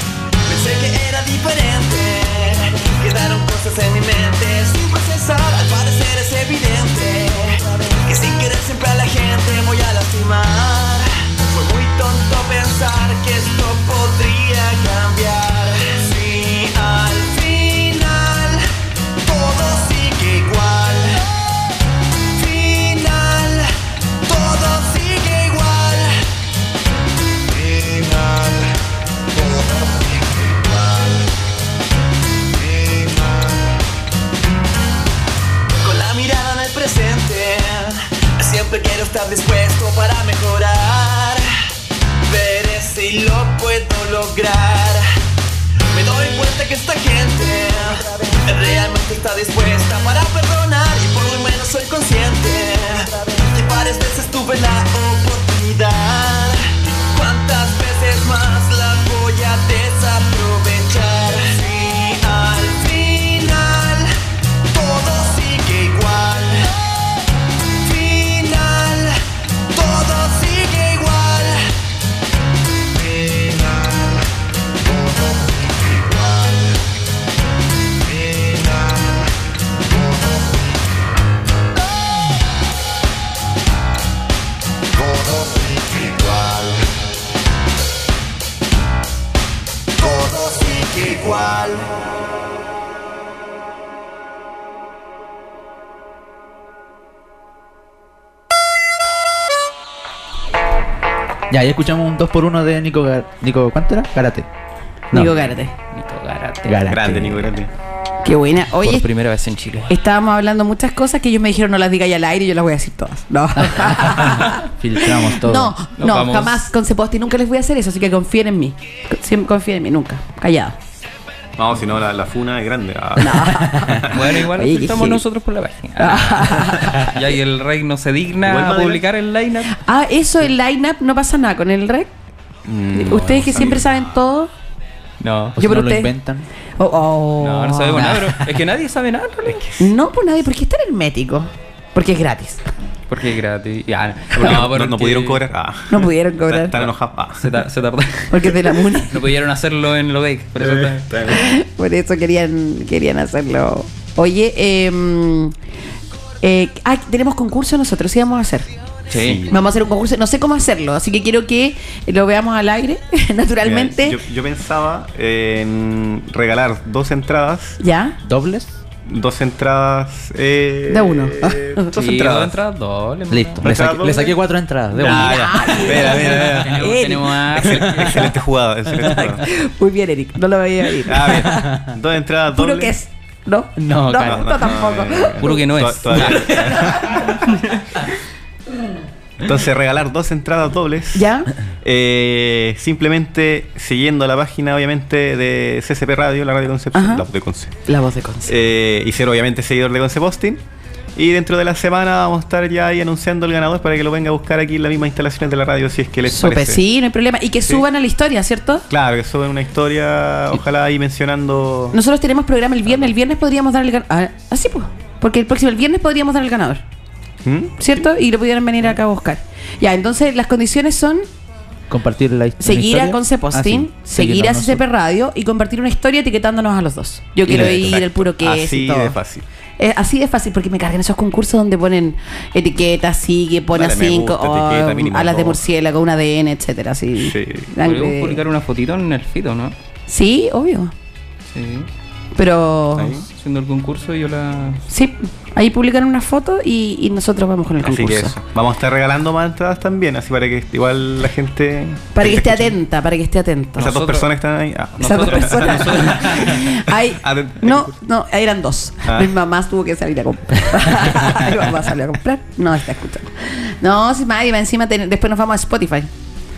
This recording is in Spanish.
Pensé que era diferente, quedaron cosas en mi mente sin procesar. Al parecer es evidente que sin querer siempre a la gente voy a lastimar. Fue muy tonto pensar que esto podría cambiar. Si al final todo sigue igual. Final, todo sigue igual. Final, todo sigue igual. Final. Con la mirada en el presente, siempre quiero estar dispuesto para mejorar. Veré si lo puedo lograr. Me doy cuenta que esta gente realmente está dispuesta para perdonar y por lo menos soy consciente que varias veces tuve la oportunidad. ¿Cuántas veces más la voy a desaprovechar? Si al final todo sigue igual. Final, todo sigue igual. Final. Todo sigue igual, final, todo sigue Todo sigue igual Todo sigue igual Ya, ya escuchamos un 2x1 de Nico Gar Nico, ¿cuánto era? Garate. No, Nico Garte. Nico Garate. Garate. Grande, Nico, grande. Qué buena. Por Oye, primera vez en Chile. estábamos hablando muchas cosas que ellos me dijeron no las diga ya al aire y yo las voy a decir todas. No. Filtramos todo. No, Nos no, vamos. jamás con Seposti nunca les voy a hacer eso, así que confíen en mí. Siem- Confíen en mí, nunca. Callado. No, si no, la, la funa es grande. Ah. Bueno, igual Oye, qué Ah. estamos heavy. nosotros por la página. ya que el rey no se Igual digna a Madera. publicar el lineup. Ah, eso, el line-up, no pasa nada con el rec. Mm, Ustedes no, que no siempre sabía. saben todo. No. O Yo si no por lo usted. inventan. Oh, oh. No, no sabemos nada, pero es que nadie sabe nada, en realidad. No, pues nadie, porque es tan hermético. Porque es gratis. Porque es gratis. Ya, Porque no, porque no pudieron cobrar. Ah. No pudieron Están- cobrar. Están enojados. Ah. Se, ta- se tardó. Porque es de la MUNI. No pudieron hacerlo en lo Bake, Eh, por eso está- Por eso querían, querían hacerlo. Oye, eh, eh, ah, tenemos concurso nosotros, sí vamos a hacer. Sí. Vamos a hacer un concurso, no sé cómo hacerlo, así que quiero que lo veamos al aire, naturalmente. Mira, Yo, yo pensaba en regalar dos entradas. ¿Ya? ¿Dobles? Dos entradas. Eh, De uno. eh, dos Sí, entradas. dos entradas doble. Listo. ¿No Le está saqué, le doble? saqué cuatro entradas. De una. Ah, ya. Mira, mira, mira. Tenemos- Tenemos a Axel. Excelente jugada. excelente jugada. Muy bien, Eric, no lo veía venir. Ah, bien. Dos entradas dobles. Puro que es, ¿no? No, no, claro. no tampoco. eh, Puro que no to- es. todavía- Entonces, regalar dos entradas dobles. ¿Ya? Eh, simplemente siguiendo la página, obviamente, de CCP Radio, la radio Ajá. Concepción, la de Conce. La voz de Conce. Eh, y ser, obviamente, seguidor de Conce Posting. Y dentro de la semana vamos a estar ya ahí anunciando el ganador para que lo venga a buscar aquí en las mismas instalaciones de la radio, si es que les Súper, parece. sí, no hay problema. Y que suban a la historia, ¿cierto? Claro, que suben una historia, ojalá ahí mencionando... Nosotros tenemos programa el viernes. El viernes podríamos dar el ganador. Así pues. Porque el próximo, el viernes podríamos dar el ganador, ¿Mm? ¿cierto? Y lo pudieran venir acá a buscar. Ya, entonces las condiciones son Compartir la hist- seguir historia. a Conce Posting, Ah, sí. seguir a Seguirnos CCP nosotros. Radio y compartir una historia etiquetándonos a los dos. Yo quiero Eh, Exacto. ir al puro que es Así y todo. de fácil. Eh, así de fácil, porque me cargan esos concursos donde ponen etiquetas, sigue, pone Dale a me 5, gusta, etiqueta, mínimo alas de dos. murciélago, un ADN, etcétera. Así. Sí. Dan Podríamos Eh, que- publicar una fotito en el fito, ¿no? Sí, obvio. Sí. Pero. Ahí, haciendo el concurso yo la... Sí, ahí publican una foto y, y nosotros vamos con el Así que concurso. eso. Vamos a estar regalando más entradas también, así para que igual la gente... Para que esté escuche. atenta, para que esté atento. Esas Nosotros- dos personas están ahí. Ah, no. Esas dos nosotros- personas. Hay- Atent- no, no, eran dos. Ah. Mi mamá tuvo que salir a comprar. Mi mamá salió a comprar. No, está escuchando. No, si más, y va encima ten- después nos vamos a Spotify.